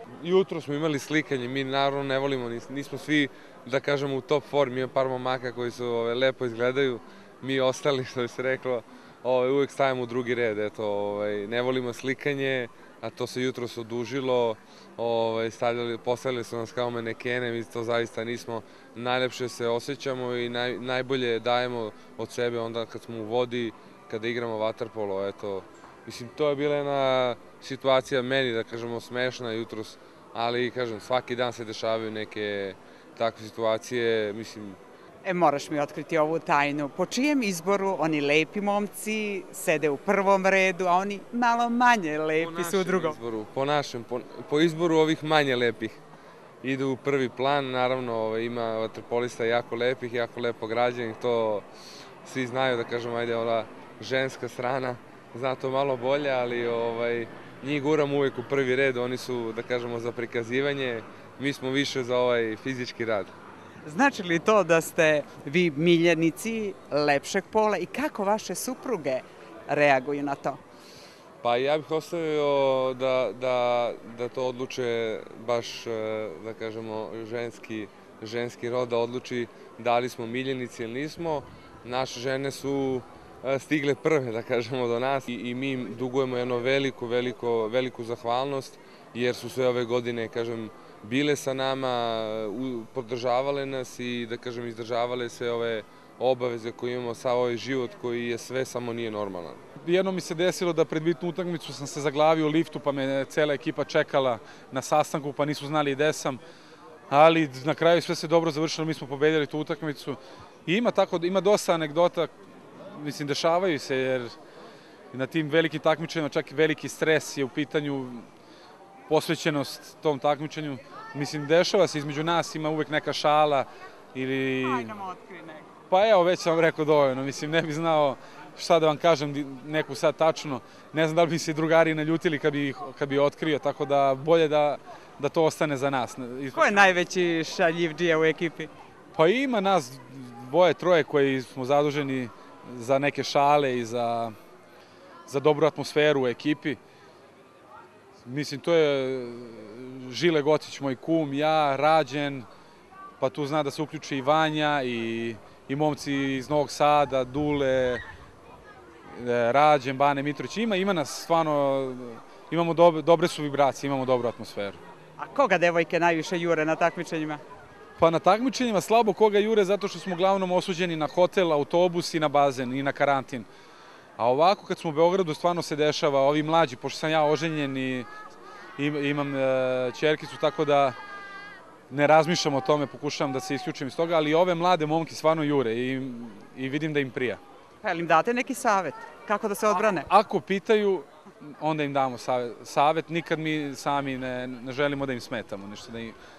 Jutro smo imali slikanje, mi naravno ne volimo, nis- nismo svi, da kažemo, u top formi, ima par momaka koji su ove, lepo izgledaju, mi ostali, što bi se reklo, ove, uvek stavimo u drugi red, eto, ovaj, ne volimo slikanje, a to se jutro se odužilo, ovaj, stavljali, postavili su nas kao manekene, mi to zaista nismo, najlepše se osjećamo i naj, najbolje dajemo od sebe onda kad smo u vodi, kada igramo vaterpolo, eto, Mislim, to je bila jedna situacija meni, da kažemo, smešna jutros, ali, kažem, svaki dan se dešavaju neke takve situacije, mislim, E, moraš mi otkriti ovu tajnu. Po čijem izboru oni lepi momci sede u prvom redu, a oni malo manje lepi su u našem drugom? izboru, po našem, po, po izboru ovih manje lepih idu u prvi plan, naravno ovaj, ima vaterpolista jako lepih, jako lepo građenih, to svi znaju, da kažemo, ajde, ova ženska strana zna to malo bolje, ali ovaj, njih guram uvek u prvi red, oni su, da kažemo, za prikazivanje, mi smo više za ovaj fizički rad. Znači li to da ste vi miljenici lepšeg pola i kako vaše supruge reaguju na to? Pa ja bih ostavio da, da, da to odluče baš, e, da kažemo, ženski, ženski rod, da odluči da li smo miljenici ili nismo. Naše žene su stigle prve, da kažemo, do nas i, i mi im dugujemo jedno veliko, veliko, veliku zahvalnost, jer su sve ove godine, kažem, bile sa nama, podržavale nas i, da kažem, izdržavale sve ove obaveze koje imamo, sa ovaj život koji je sve, samo nije normalan. Jedno mi se desilo da pred bitnu utakmicu sam se zaglavio u liftu pa me cela ekipa čekala na sastanku pa nisu znali gde sam. Ali na kraju sve se dobro završilo, mi smo pobedili tu utakmicu. I ima tako, ima dosta anegdota, mislim dešavaju se jer na tim velikim takmičenjima čak i veliki stres je u pitanju posvećenost tom takmičenju. Mislim, dešava se između nas, ima uvek neka šala ili... nam otkri neko. Pa evo, već sam vam rekao dovoljno. Mislim, ne bih znao šta da vam kažem neku sad tačno. Ne znam da li bi se drugari naljutili kad bi, kad bi otkrio, tako da bolje da, da to ostane za nas. Ko je najveći šaljivđija u ekipi? Pa ima nas dvoje, troje koji smo zaduženi za neke šale i za, za dobru atmosferu u ekipi. Mislim, to je Žile Gocić, moj kum, ja, Rađen, pa tu zna da se uključi i Vanja i, i momci iz Novog Sada, Dule, e, Rađen, Bane Mitrović. Ima, ima nas stvarno, imamo dobre, dobre su vibracije, imamo dobru atmosferu. A koga devojke najviše jure na takmičenjima? Pa na takmičenjima slabo koga jure zato što smo uglavnom osuđeni na hotel, autobus i na bazen i na karantin. A ovako kad smo u Beogradu stvarno se dešava, ovi mlađi, pošto sam ja oženjen i im- imam e, čerkicu, tako da ne razmišljam o tome, pokušavam da se isključim iz toga, ali ove mlade momke stvarno jure i, i vidim da im prija. Pa jel im date neki savet? Kako da se odbrane? Ako pitaju, onda im damo savet. savet. Nikad mi sami ne, ne želimo da im smetamo, nešto da ih,